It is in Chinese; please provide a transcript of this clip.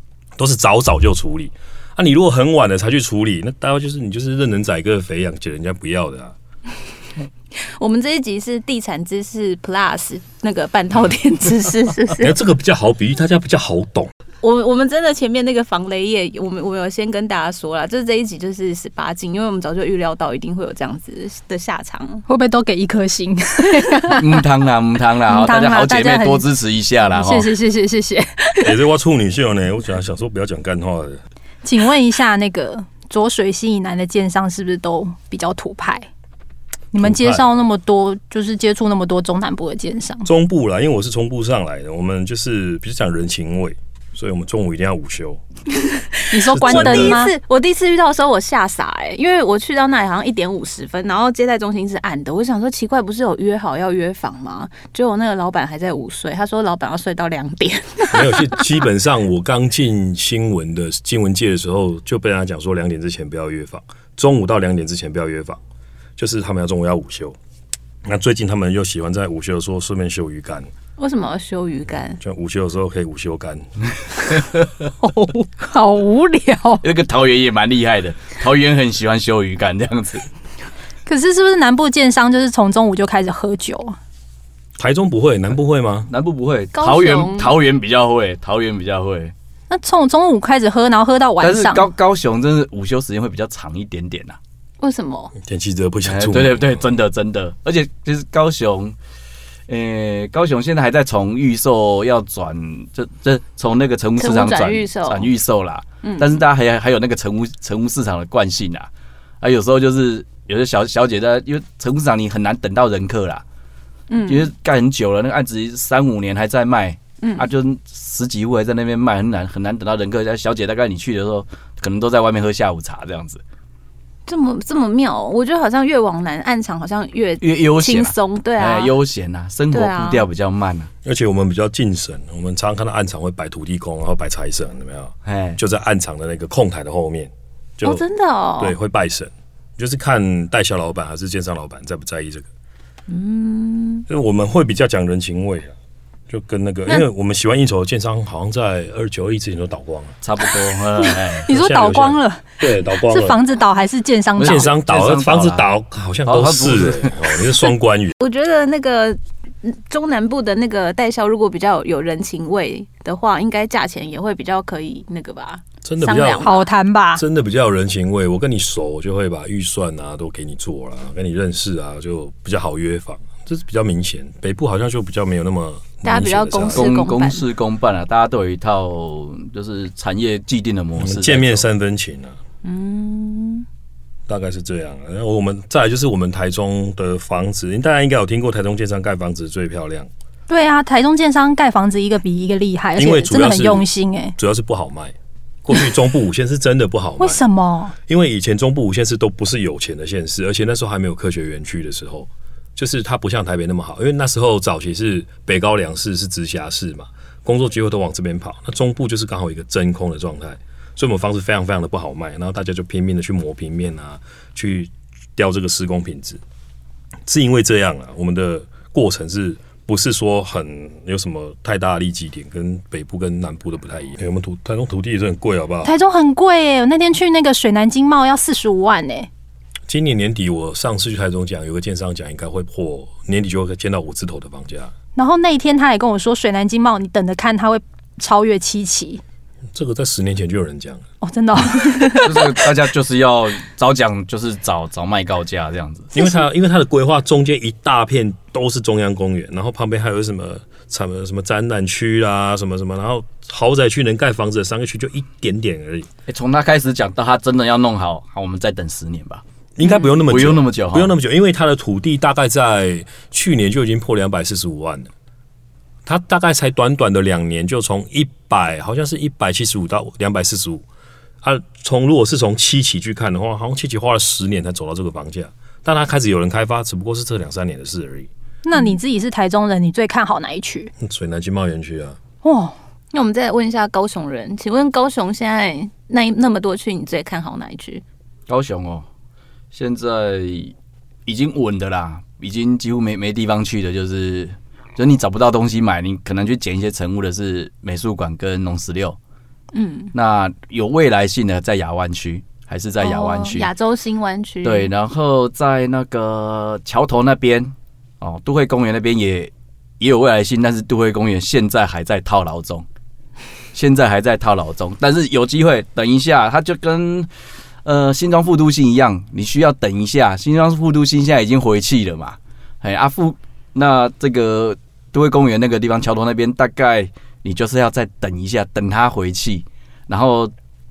都是早早就处理。啊，你如果很晚了才去处理，那大概就是你就是任人宰割、肥羊，捡人家不要的啊。我们这一集是地产知识 Plus 那个半套店知识，是不你是？看这个比较好比喻，大家比较好懂。我我们真的前面那个防雷业，我们我们有先跟大家说了，就是这一集就是十八禁，因为我们早就预料到一定会有这样子的下场。会不会都给一颗星？嗯，汤啦，嗯，汤啦，好嗯汤大啦家好姐大家妹很多支持一下 啦，谢谢谢谢谢谢。 也、欸、是我处女秀呢，我想想说不要讲干话的。请问一下，那个浊水溪以南的建商是不是都比较土派？你们介绍那么多，就是接触那么多中南部的建商，中部啦，因为我是中部上来的，我们就是比如讲人情味，所以我们中午一定要午休。你说关我灯第一吗？次我第一次遇到的时候，我吓傻哎、因为我去到那里好像一点五十分，然后接待中心是暗的，我想说奇怪，不是有约好要约房吗？结果那个老板还在午睡，他说老板要睡到两点， 没有，基基本上我刚进新闻的新闻界的时候，就被人家讲说两点之前不要约访，中午到两点之前不要约访，就是他们要中午要午休。那最近他们又喜欢在午休的时候顺便修鱼竿，为什么要修鱼竿？就午休的时候可以午休竿。好无聊。那个桃园也蛮厉害的，桃园很喜欢修鱼干这样子，可是是不是南部建商就是从中午就开始喝酒啊？台中不会，南部会吗？南部不会，高雄桃园桃园比较会，桃园比较会，那从中午开始喝，然后喝到晚但是上，高高雄真的午休时间会比较长一点啊点呐、为什么？天气热不想哎出对门。对对，真的真的，而且就是高雄，呃，高雄现在还在从预售要转，就就从那个成屋市场成屋转转预售转预售啦。嗯但是大家还还有那个成屋成屋市场的惯性啊，啊，有时候就是有些小小姐在，因为成屋市场你很难等到人客啦，嗯因为盖很久了，那个案子三五年还在卖，嗯啊，就十几户还在那边卖，很难很难等到人客。小姐大概你去的时候，可能都在外面喝下午茶这样子，这么这么妙哦，我觉得好像越往南暗场好像越因为悠闲轻啊、松，对啊哎，悠闲呐、生活对啊步调比较慢啊，而且我们比较敬神，我们常常看到暗场会摆土地公，然后摆财神，有没有？哎，就在暗场的那个控台的后面，就、哦，真的哦，对，会拜神，就是看代销老板还是建商老板在不在意这个。嗯，就是我们会比较讲人情味啊，就跟那个，因为我们喜欢应酬的建商，好像在二九一之前都倒光了，差不 多，哎，你说倒光了，对，倒光是了。房子倒还是建商倒建？商倒建商了，倒房子了倒好像哦都他不是是欸哦，你是双关语。我觉得那个嗯中南部的那个代销，如果比较有人情味的话，应该价钱也会比较可以那个吧。真的比商较量好谈吧？ 真的比较有人情味。我跟你熟，我就会把预算啊都给你做啦，跟你认识啊，就比较好约访，这是比较明显。北部好像就比较没有那么大家比较公公司公公办公事公办啊，大家都有一套就是产业既定的模式。嗯见面三分情啊，嗯，大概是这样。啊然后我们再来就是我们台中的房子，大家应该有听过台中建商盖房子最漂亮，对啊，台中建商盖房子一个比一个厉害，而因为且主要真的很是用心哎、主要是不好卖。过去中部五线是真的不好卖为，什么？因为以前中部五县市都不是有钱的县市，而且那时候还没有科学园区的时候，就是它不像台北那么好。因为那时候早期是北高梁市是直辖市嘛，工作机会都往这边跑。那中部就是刚好一个真空的状态，所以我们房子非常非常的不好卖，然后大家就拼命的去磨平面啊，去雕这个施工品质。是因为这样啊，我们的过程是不是说很有什么太大的利基点，跟北部跟南部的不太一样？哎我们土台中土地也是很贵，好不好？台中很贵哎、我那天去那个水南经贸要四十五万哎、今年年底，我上次去台中讲，有个建商讲应该会破年底就会见到五字头的房价。然后那一天他也跟我说，水南经贸你等着看，它会超越七期这个在十年前就有人讲了，哦，真的 哦、 就是大家就是要早讲，就是早早卖高价这样子。因为它因为它的规划中间一大片都是中央公园，然后旁边还有什么什么什么展览区啦，什么什么，然后豪宅区能盖房子的商业区就一点点而已，哎，从他开始讲到他真的要弄好，好，我们再等十年吧。应该不用那么久，不用那么久哈不用那么久，因为它的土地大概在去年就已经破两百四十五万了。它大概才短短的两年，就从一百好像是一百七十五到两百四十五，啊，从如果是从七期去看的话，好像七期花了十年才走到这个房价，但它开始有人开发，只不过是这两三年的事而已。那你自己是台中人，你最看好哪一区？嗯水南经贸园区啊，哦，那我们再问一下高雄人，请问高雄现在那那么多区，你最看好哪一区？高雄哦，现在已经稳的啦，已经几乎没没地方去的，就是就是你找不到东西买，你可能去捡一些成物的是美术馆跟农十六。嗯，那有未来性的在亚湾区，还是在亚湾区？哦亚洲新湾区。对，，然后在那个桥头那边，哦，都会公园那边也也有未来性，但是都会公园现在还在套牢中，现在还在套牢中， 但是有机会，等一下，它就跟呃新庄副都心一样，你需要等一下，新庄副都心现在已经回气了嘛，哎，阿、富，那这个都会公园那个地方桥头那边，大概你就是要再等一下，等它回气，然后